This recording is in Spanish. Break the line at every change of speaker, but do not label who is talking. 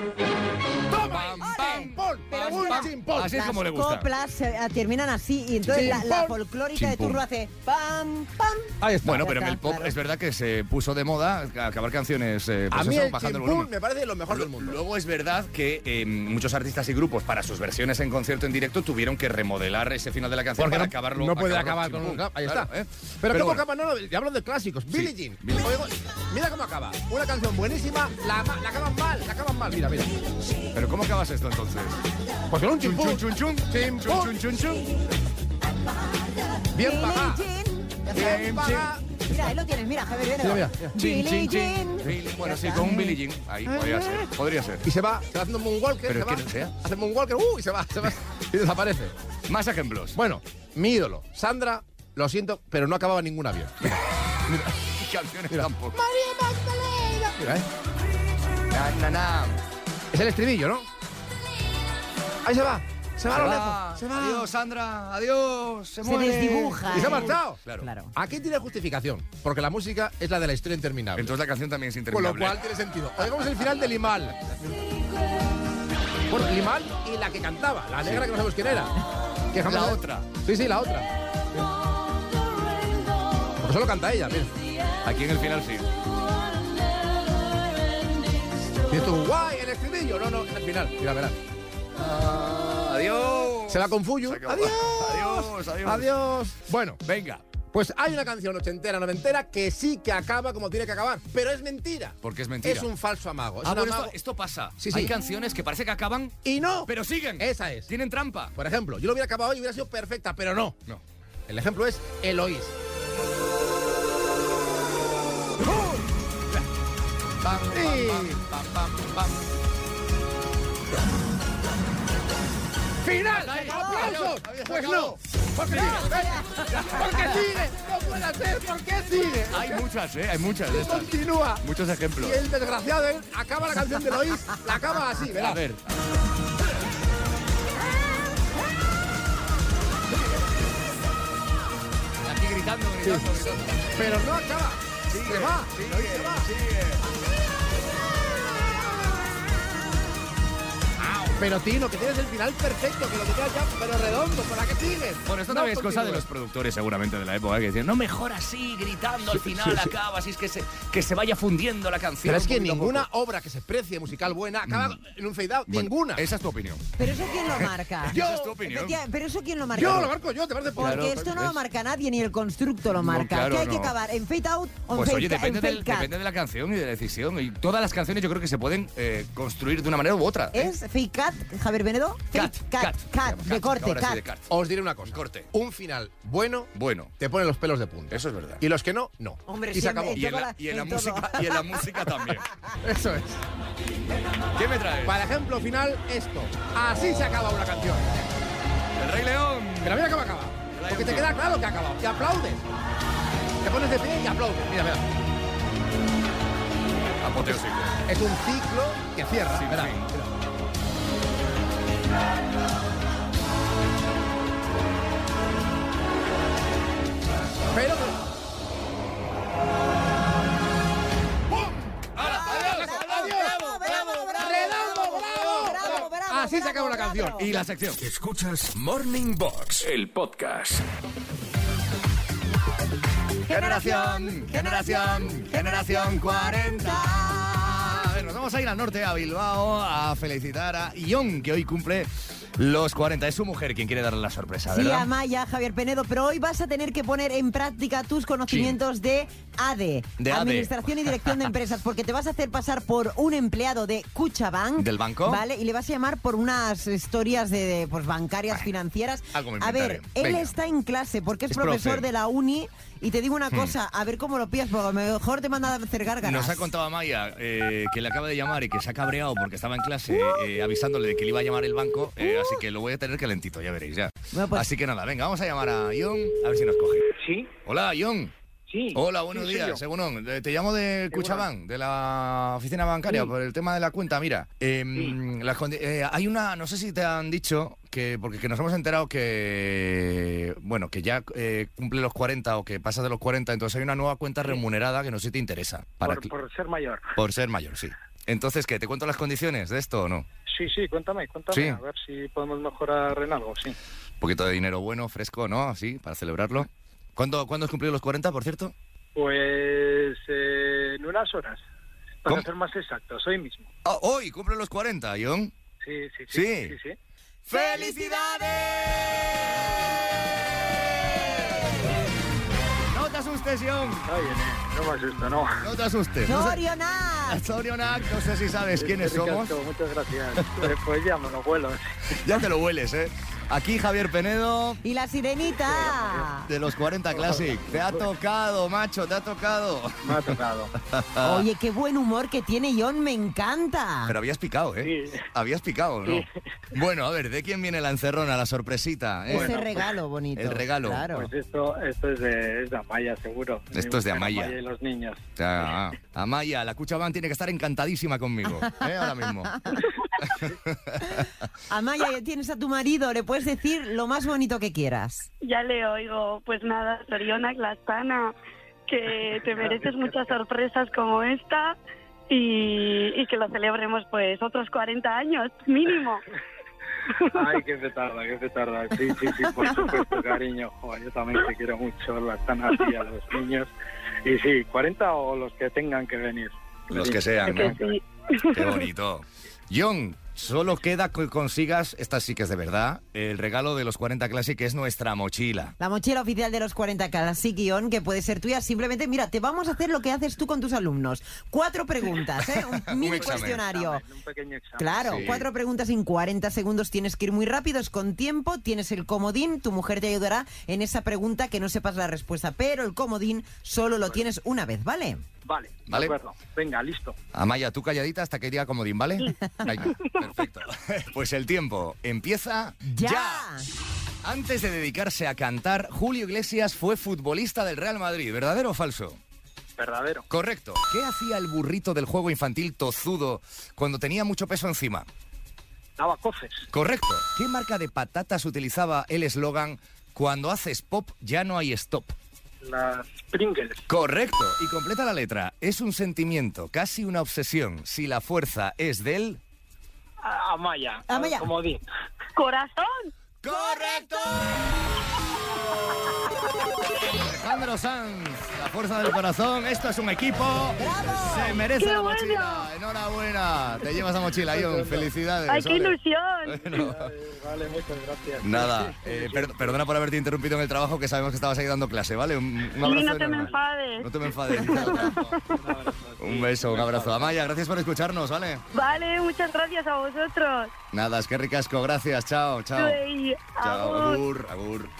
¡Toma!
Ole.
¡Pam, pam,
Pero
pam,
mira,
pim, pam!
así es
Las
como le gusta.
coplas eh, terminan así y entonces la, la folclórica de Turro hace pam, pam.
Ahí está.
Bueno,
Ya
pero en
está,
el pop
claro.
es verdad que se puso de moda acabar canciones eh,
a
pues
mí
eso,
el
bajando el
chimpún
volumen.
me parece lo mejor
Lu-
del mundo.
Luego es verdad que eh, muchos artistas y grupos para sus versiones en concierto en directo tuvieron que remodelar ese final de la canción
Porque
para
no,
acabarlo.
no puede
acabarlo
acabar con
chimpún.
un... Ahí
Claro,
está.
¿eh?
Pero,
Pero
cómo
bueno.
acaba, no, no, ya hablo de clásicos. Billie Jean.
Billie Jean.
Oigo, mira cómo acaba. Una canción buenísima, la, ama- la acaban mal, la acaban mal. Mira, mira.
Pero ¿cómo acabas esto entonces?
Pues con un
Chun,
chimpún.
chun, chun, chun.
Chimpún.
Chun, chun, chun, chun.
Bien pagada.
Billie Jean. Ya está.
Bien pagada.
Mira, ahí lo tienes, mira, Javier, viene.
Mira, mira,
Chin, chin,
Billie
chin.
Jean.
Billie- Bueno, sí, con un Billie Jean. Ahí, podría ser. Podría ser.
Y se va, se va haciendo un moonwalker,
Pero
se
es
va,
que no sea.
hace moonwalker, uh, y se va, se va, y desaparece.
Más ejemplos.
Bueno, mi ídolo, Sandra, lo siento, pero no acababa ninguna bien.
canciones tampoco.
Mira, ¿eh?
Na, na, na.
Es el estribillo, ¿no? Ahí se va, se va a
Se
lo
va.
lejos, se va.
Adiós, Sandra. Adiós. Se,
Se
muere.
desdibuja.
Y se ha
eh.
marchado.
Claro.
Claro.
Aquí tiene justificación, porque la música es la de la historia interminable.
Entonces la canción también es
Con
interminable.
lo cual tiene sentido. Oigamos el final de Limal. Bueno, Limal y la que cantaba, la negra que no sabemos quién era. Que jamás-
La otra.
Sí, sí, la otra. Porque solo canta ella, mira.
Aquí en el final sí.
Y esto, guay, el estribillo. No, no, al final. Mira, verás.
adiós.
Se la confuyo.
Se acabó.
Adiós.
Adiós, adiós.
Adiós. Bueno,
Venga.
pues hay una canción ochentera, noventera que sí que acaba como tiene que acabar. Pero es mentira.
Porque es mentira.
Es un falso amago. Es
Ah,
un
bueno, esto,
amago-
esto pasa.
Sí, sí.
Hay canciones que parece que acaban,
Y no. Eh.
pero siguen.
Esa es.
Tienen trampa.
Por ejemplo, yo lo hubiera acabado y hubiera sido perfecta, pero no.
No.
El ejemplo es Eloís.
Pam, pam,
Sí.
pam, pam, pam, pam.
¡Final!
Ahí,
¡Aplausos!
adiós,
Pues no.
acabó.
Porque sigue. Porque sigue. No puede ser. ¿Por qué sigue?
Hay muchas, ¿eh? Hay muchas de estas.
Continúa.
Muchos ejemplos.
Y el desgraciado él acaba la canción de Eloís, la acaba así,
A
verás.
ver. Aquí gritando, gritando, gritando.
Pero no acaba. se va. Eloís se va. Au. Pero Tino, que tienes el final perfecto, que lo tenías ya, pero redondo, ¿para qué sigues?
Bueno, esto
No eh.
también es cosa de
continúes.
los productores seguramente de la época, que decían, no mejor así, gritando, al final acaba, así es que se, que se vaya fundiendo la canción.
Pero es
un
que
poquito a
ninguna
poco".
obra que se precie musical buena acaba en un fade out.
Bueno,
ninguna. Ah,
Esa es tu opinión.
Pero eso quién lo marca.
Yo-
Esa es tu opinión.
Efectiva- Pero eso quién lo marca.
Yo lo marco yo, te parece poco.
Porque
Claro,
esto no lo
¿ves?
marca nadie, ni el constructo lo
No,
marca.
claro,
¿Qué hay
no.
que acabar? ¿En fade out o en
Pues
fade,
oye,
en
depende,
fade
del-
cut?
depende de la canción y de la decisión. Y todas las canciones yo creo que se pueden eh, construir de una manera u otra. ¿eh?
¿Es fake cat, Javier Benedo?
Cat,
Fake
cat,
cat, cat, de corte,
Ahora sí,
cat.
de cat.
Os diré una cosa.
Corte.
Un final bueno
Bueno,
te pone los pelos de punta.
eso es verdad.
Y los que no, no.
Hombre,
y se
siempre-
acabó.
Y en la, y en la
En todo.
música y en la música también.
Eso es.
¿Qué me traes?
Para ejemplo final, esto. Así se acaba una canción.
El Rey León.
Pero mira cómo acaba. Porque te queda claro que ha acabado. Y aplaudes. Te pones de pie y aplaudes. Mira, mira.
Apoteósico.
Es un ciclo que cierra.
Sin
Verá,
fin.
verá. Pero.
¡Bravo, bravo, bravo, bravo,
¡Redondo, bravo!
bravo, bravo,
Así se acaba
bravo,
la canción.
bravo.
Y la sección.
Escuchas Morning Box, el podcast.
Generación, generación, generación 40. A ver, nos vamos a ir al norte, a Bilbao, a felicitar a Ion, que hoy cumple los 40. Es su mujer quien quiere darle la sorpresa,
Sí,
¿verdad?
Amaya, Javier Penedo, pero hoy vas a tener que poner en práctica tus conocimientos de ADE,
De ADE.
Administración y Dirección de Empresas, porque te vas a hacer pasar por un empleado de Cuchabank.
¿Del banco?
Vale, y le vas a llamar por unas historias de, de, pues, bancarias, financieras.
algo me
a ver,
inventaré.
él
Venga.
está en clase porque es,
Es
profesor
profe. Hmm.
de la uni y te digo una cosa, a ver cómo lo pillas, porque a lo mejor te manda a hacer gárgaras.
Nos ha contado Amaya eh, que le acaba de llamar y que se ha cabreado porque estaba en clase eh, avisándole de que le iba a llamar el banco, eh, así que lo voy a tener calentito, ya veréis, ya.
Bueno, pues-
Así que nada, venga, vamos a llamar a Ion, a ver si nos coge.
Sí,
Hola, Ion.
sí.
Hola, buenos
Sí, soy
días,
yo.
Segunón. Eh, Te llamo de Cuchabán, de la oficina bancaria,
Sí.
por el tema de la cuenta. Mira, em, las condi- eh, hay una, no sé si te han dicho, que porque que nos hemos enterado que, bueno, que ya eh, cumple los 40 o que pasas de los 40, entonces hay una nueva cuenta remunerada que no sé si te interesa, para
por,
cl-
por ser mayor.
por ser mayor, sí. Entonces, ¿qué? ¿Te cuento las condiciones de esto o no?
Sí, sí, cuéntame, cuéntame.
Sí.
A ver si podemos mejorar en algo, sí.
Un poquito de dinero bueno, fresco, ¿no? Así, para celebrarlo. ¿Cuándo, ¿cuándo has cumplido los 40, por cierto?
Pues eh, en unas horas. Para
¿Cómo?
ser más exactos, hoy mismo.
Ah, hoy cumple los 40, Ion.
Sí, sí, sí.
Sí.
sí, sí.
No te asustes, Ion.
Está bien, eh, no me asusto, no.
No te asustes. No, sé,
¡Sorionar!
Sorionac, no sé si sabes quiénes
Qué ricasco,
somos.
Muchas gracias. Pues, pues ya me lo vuelo.
Ya te lo hueles, ¿eh? Aquí Javier Penedo,
Y la sirenita.
de los 40 Classic. Te ha tocado, macho, te ha tocado.
Me ha tocado.
Ah.
Oye, qué buen humor que tiene John, me encanta.
Pero habías picado, ¿eh?
Sí.
Habías picado, ¿no? Bueno, a ver, ¿de quién viene la encerrona, la sorpresita? eh?
Ese regalo bonito.
el regalo.
Claro.
Pues esto, esto es de, es de Amaya, seguro.
Esto es de
Mi mujer,
Amaya.
y los niños.
Ah, ah. Amaya, la Cuchabán tiene que estar encantadísima conmigo, ¿eh? Ahora mismo.
Amaya, ya tienes a tu marido, le puedes decir lo más bonito que quieras.
Ya le oigo, pues nada, Soriona Glastana, que te mereces muchas sorpresas como esta y, y que lo celebremos pues otros 40 años mínimo.
Ay, qué petarda, qué petarda. Sí, sí, sí, por supuesto, cariño. Joder, yo también te quiero mucho, la están así a los niños. Y sí, 40 o los que tengan que venir.
Los que sean,
Que
¿no?
sí.
Qué bonito. John, solo queda que consigas, esta sí que es de verdad, el regalo de los 40 Classic, que es nuestra mochila.
La mochila oficial de los 40 Classic guión que puede ser tuya. Simplemente, mira, te vamos a hacer lo que haces tú con tus alumnos. Cuatro preguntas, ¿eh? Un mini
examen.
cuestionario.
Examen, Un pequeño examen.
Claro,
Sí.
cuatro preguntas en 40 segundos. Tienes que ir muy rápido, es con tiempo. Tienes el comodín, tu mujer te ayudará en esa pregunta que no sepas la respuesta. Pero el comodín solo lo tienes una vez, ¿vale?
Vale,
Vale.
de acuerdo. Venga, listo.
Amaya, tú calladita hasta que diga comodín, ¿vale? Venga, perfecto. Pues el tiempo empieza
¡Ya!
Antes de dedicarse a cantar, Julio Iglesias fue futbolista del Real Madrid, ¿verdadero o falso?
Verdadero.
Correcto. ¿Qué hacía el burrito del juego infantil tozudo cuando tenía mucho peso encima?
Daba cofres.
Correcto. ¿Qué marca de patatas utilizaba el eslogan Cuando haces pop ya no hay stop?
Las Pringles.
Correcto. Y completa la letra. Es un sentimiento, casi una obsesión. Si la fuerza es del...
a- Amaya.
Amaya.
Como di.
¡Corazón!
¡Correcto! Alejandro Sanz, la fuerza del corazón, esto es un equipo. Se merece
¡Qué
la
bueno!
mochila. Enhorabuena. Te llevas la mochila, Ion. Felicidades.
¡Ay, qué
ole.
ilusión!
Bueno,
Vale, muchas gracias.
nada, eh, per- perdona por haberte interrumpido en el trabajo, que sabemos que estabas ahí dando clase, ¿vale? Un, un abrazo
Y no te me
enorme.
enfades.
No te me enfades. un beso, un abrazo. Amaya, gracias por escucharnos, ¿vale?
Vale, muchas gracias a vosotros.
Nada, es que ricasco, gracias. Chao, chao.
Ey,
Chao,
agur.
agur, agur.